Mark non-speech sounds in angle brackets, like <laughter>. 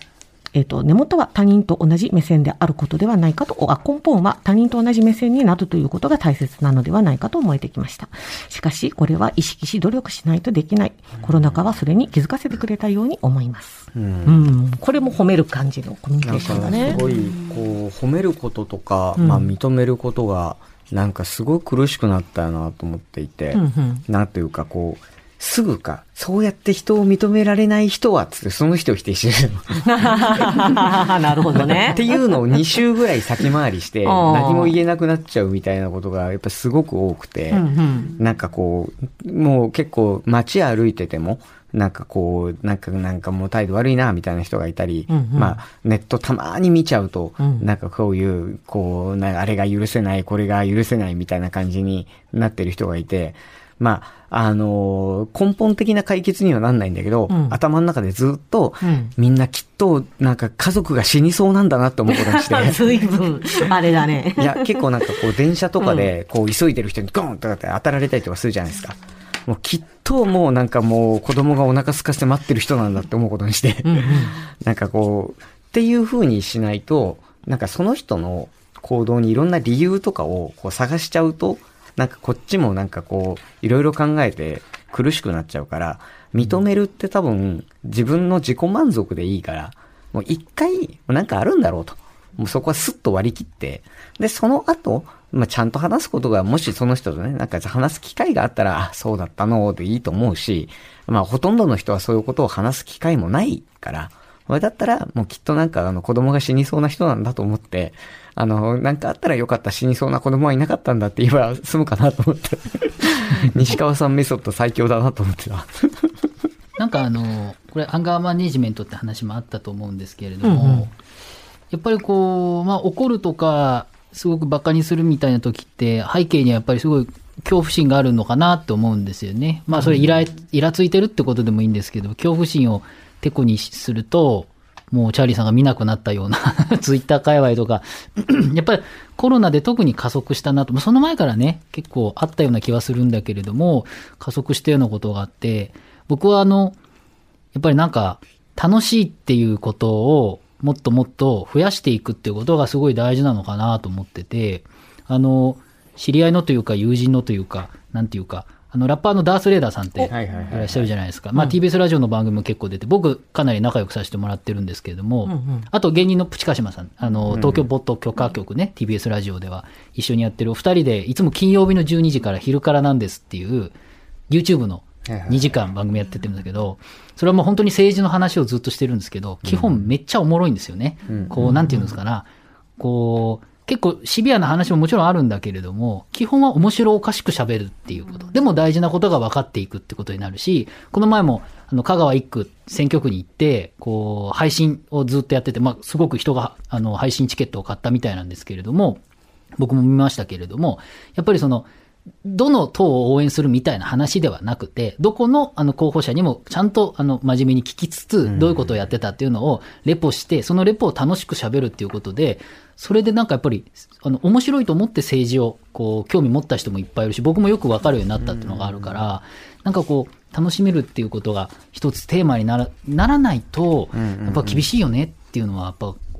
えっ、ー、と、根元は他人と同じ目線であることではないかと、あ根本は他人と同じ目線になるということが大切なのではないかと思えてきました。しかし、これは意識し努力しないとできない。コロナ禍はそれに気づかせてくれたように思います。うん、うんこれも褒める感じのコミュニケーションだね。すごい、こう、褒めることとか、まあ、認めることが、なんかすごい苦しくなったよなと思っていて、うんうん、なんというかこう、すぐか、そうやって人を認められない人は、つってその人を否定してるの。<laughs> なるほどね。っていうのを2週ぐらい先回りして、<laughs> 何も言えなくなっちゃうみたいなことがやっぱすごく多くて、うんうん、なんかこう、もう結構街歩いてても、なんかこう、なんか、なんかもう態度悪いな、みたいな人がいたり、うんうん、まあ、ネットたまに見ちゃうと、うん、なんかこういう、こう、なあれが許せない、これが許せないみたいな感じになってる人がいて、まあ、あのー、根本的な解決にはなんないんだけど、うん、頭の中でずっと、うん、みんなきっと、なんか家族が死にそうなんだなって思うことにして。<laughs> 随分、あれだね。いや、結構なんかこう、電車とかで、こう、急いでる人にゴンとかって当たられたりとかするじゃないですか。もうきっともうなんかもう子供がお腹空かせて待ってる人なんだって思うことにしてうん、なんかこう、っていう風にしないと、なんかその人の行動にいろんな理由とかをこう探しちゃうと、なんかこっちもなんかこう、いろいろ考えて苦しくなっちゃうから、認めるって多分自分の自己満足でいいから、もう一回、なんかあるんだろうと。もうそこはスッと割り切って、で、その後、まあ、ちゃんと話すことが、もしその人とね、なんか話す機会があったら、あ、そうだったの、でいいと思うし、まあ、ほとんどの人はそういうことを話す機会もないから、これだったら、もうきっとなんかあの子供が死にそうな人なんだと思って、あの、なんかあったらよかった死にそうな子供はいなかったんだって言えば済むかなと思って。<laughs> 西川さんメソッド最強だなと思ってた。なんかあの、これアンガーマネジメントって話もあったと思うんですけれども、うんうん、やっぱりこう、まあ怒るとか、すごく馬鹿にするみたいな時って、背景にはやっぱりすごい恐怖心があるのかなって思うんですよね。まあそれイラ、イラついてるってことでもいいんですけど、恐怖心をてこにすると、もうチャーリーさんが見なくなったような <laughs> ツイッター界隈とか。<clears throat> やっぱりコロナで特に加速したなと、その前からね、結構あったような気はするんだけれども、加速したようなことがあって、僕はあの、やっぱりなんか、楽しいっていうことをもっともっと増やしていくっていうことがすごい大事なのかなと思ってて、あの、知り合いのというか友人のというか、なんていうか、あの、ラッパーのダース・レーダーさんっていらっしゃるじゃないですか。まあ、TBS ラジオの番組も結構出て、僕、かなり仲良くさせてもらってるんですけれども、うんうん、あと芸人のプチカシマさん、あの、東京ボット許可局ね、TBS ラジオでは一緒にやってるお二人で、いつも金曜日の12時から昼からなんですっていう、YouTube の2時間番組やっててるんだけど、それはもう本当に政治の話をずっとしてるんですけど、基本めっちゃおもろいんですよね。こう、なんていうんですかな、こう、結構シビアな話ももちろんあるんだけれども、基本は面白おかしく喋るっていうこと。でも大事なことが分かっていくってことになるし、この前も、あの、香川一区選挙区に行って、こう、配信をずっとやってて、まあ、すごく人が、あの、配信チケットを買ったみたいなんですけれども、僕も見ましたけれども、やっぱりその、どの党を応援するみたいな話ではなくて、どこのあの候補者にもちゃんとあの真面目に聞きつつ、どういうことをやってたっていうのをレポして、そのレポを楽しく喋るっていうことで、それでなんかやっぱり、あの、面白いと思って政治をこう、興味持った人もいっぱいいるし、僕もよくわかるようになったっていうのがあるから、なんかこう、楽しめるっていうことが一つテーマにならならないと、やっぱ厳しいよねっていうのは、やっぱ、